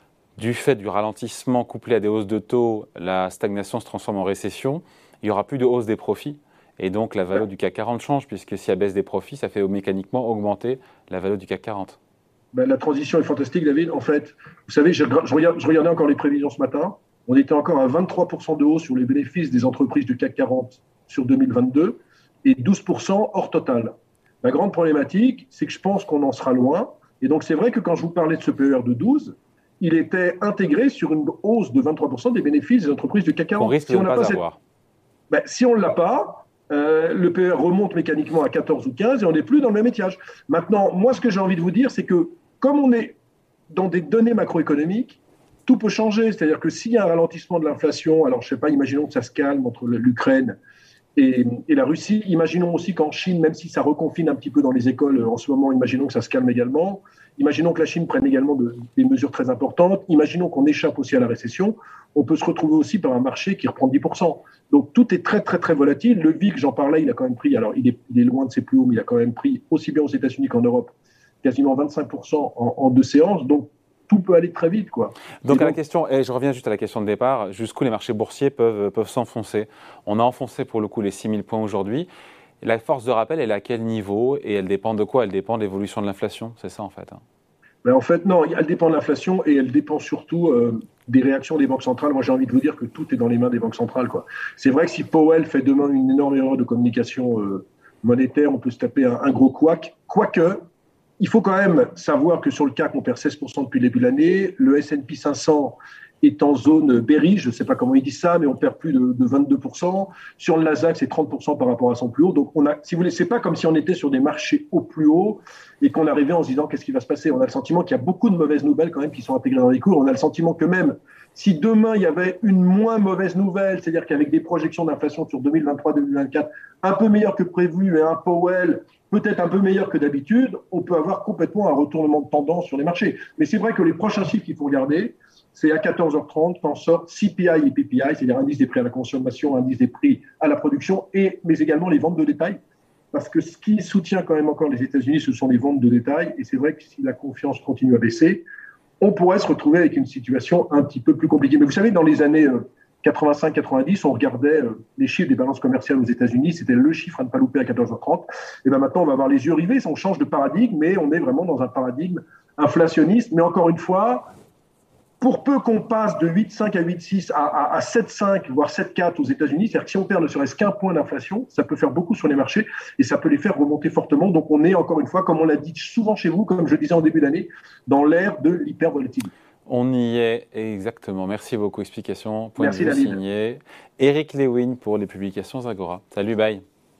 du fait du ralentissement couplé à des hausses de taux, la stagnation se transforme en récession, il n'y aura plus de hausse des profits. Et donc la valeur du CAC 40 change, puisque si elle baisse des profits, ça fait mécaniquement augmenter la valeur du CAC 40. Ben, la transition est fantastique, David. En fait, vous savez, je, regardais encore les prévisions ce matin. On était encore à 23% de hausse sur les bénéfices des entreprises du CAC 40 sur 2022 et 12% hors total. La grande problématique, c'est que je pense qu'on en sera loin. Et donc, c'est vrai que quand je vous parlais de ce PER de 12, il était intégré sur une hausse de 23% des bénéfices des entreprises du CAC 40. On risque si on ne pas, avoir. Ben, si on ne l'a pas, euh, le PER remonte mécaniquement à 14 ou 15 et on n'est plus dans le même étiage. Maintenant, moi, ce que j'ai envie de vous dire, c'est que comme on est dans des données macroéconomiques, tout peut changer. C'est-à-dire que s'il y a un ralentissement de l'inflation, alors je ne sais pas, imaginons que ça se calme entre l'Ukraine et, la Russie. Imaginons aussi qu'en Chine, même si ça reconfine un petit peu dans les écoles en ce moment, imaginons que ça se calme également. Imaginons que la Chine prenne également des mesures très importantes. Imaginons qu'on échappe aussi à la récession. On peut se retrouver aussi par un marché qui reprend 10%. Donc tout est très très très volatile. Le VIX, j'en parlais, il a quand même pris, alors il est, il est loin de ses plus hauts, mais il a quand même pris aussi bien aux États-Unis qu'en Europe quasiment 25% en, deux séances. Donc, tout peut aller très vite. Quoi. Donc, à la question, et je reviens juste à la question de départ, jusqu'où les marchés boursiers peuvent, peuvent s'enfoncer? On a enfoncé pour le coup les 6000 points aujourd'hui. La force de rappel, elle est à quel niveau? Et elle dépend de quoi? Elle dépend de l'évolution de l'inflation, c'est ça en fait hein? Mais En fait, non, elle dépend de l'inflation et elle dépend surtout euh, des réactions des banques centrales. Moi, j'ai envie de vous dire que tout est dans les mains des banques centrales. C'est vrai que si Powell fait demain une énorme erreur de communication euh, monétaire, on peut se taper un, un gros couac, quoique il faut quand même savoir que sur le CAC, on perd 16% depuis le début de l'année. Le S&P 500 est en zone berry, je ne sais pas comment il dit ça, mais on perd plus de, 22%. Sur le Nasdaq, c'est 30% par rapport à son plus haut. Donc, on a, si vous voulez, c'est pas comme si on était sur des marchés au plus haut et qu'on arrivait en se disant qu'est-ce qui va se passer? On a le sentiment qu'il y a beaucoup de mauvaises nouvelles quand même qui sont intégrées dans les cours. On a le sentiment que même si demain il y avait une moins mauvaise nouvelle, c'est-à-dire qu'avec des projections d'inflation sur 2023-2024 un peu meilleures que prévu et un Powell peut-être un peu meilleur que d'habitude, on peut avoir complètement un retournement de tendance sur les marchés. Mais c'est vrai que les prochains chiffres qu'il faut regarder, c'est à 14h30 quand sort CPI et PPI, c'est-à-dire indice des prix à la consommation, indice des prix à la production, et, mais également les ventes de détail. Parce que ce qui soutient quand même encore les États-Unis, ce sont les ventes de détail. Et c'est vrai que si la confiance continue à baisser, on pourrait se retrouver avec une situation un petit peu plus compliquée. Mais vous savez, dans les années euh, 85-90, on regardait euh, les chiffres des balances commerciales aux États-Unis, c'était le chiffre à ne pas louper à 14h30. Et bien maintenant, on va avoir les yeux rivés, on change de paradigme, mais on est vraiment dans un paradigme inflationniste. Mais encore une fois, pour peu qu'on passe de 8,5 à 8,6 à, à, 7,5, voire 7,4 aux États-Unis, c'est-à-dire que si on perd ne serait-ce qu'un point d'inflation, ça peut faire beaucoup sur les marchés et ça peut les faire remonter fortement. Donc on est, encore une fois, comme on l'a dit souvent chez vous, comme je disais en début d'année, dans l'ère de l'hypervolatilité. On y est exactement. Merci beaucoup. Explication. Point Merci, de signé. Eric Lewin pour les publications Agora. Salut, bye.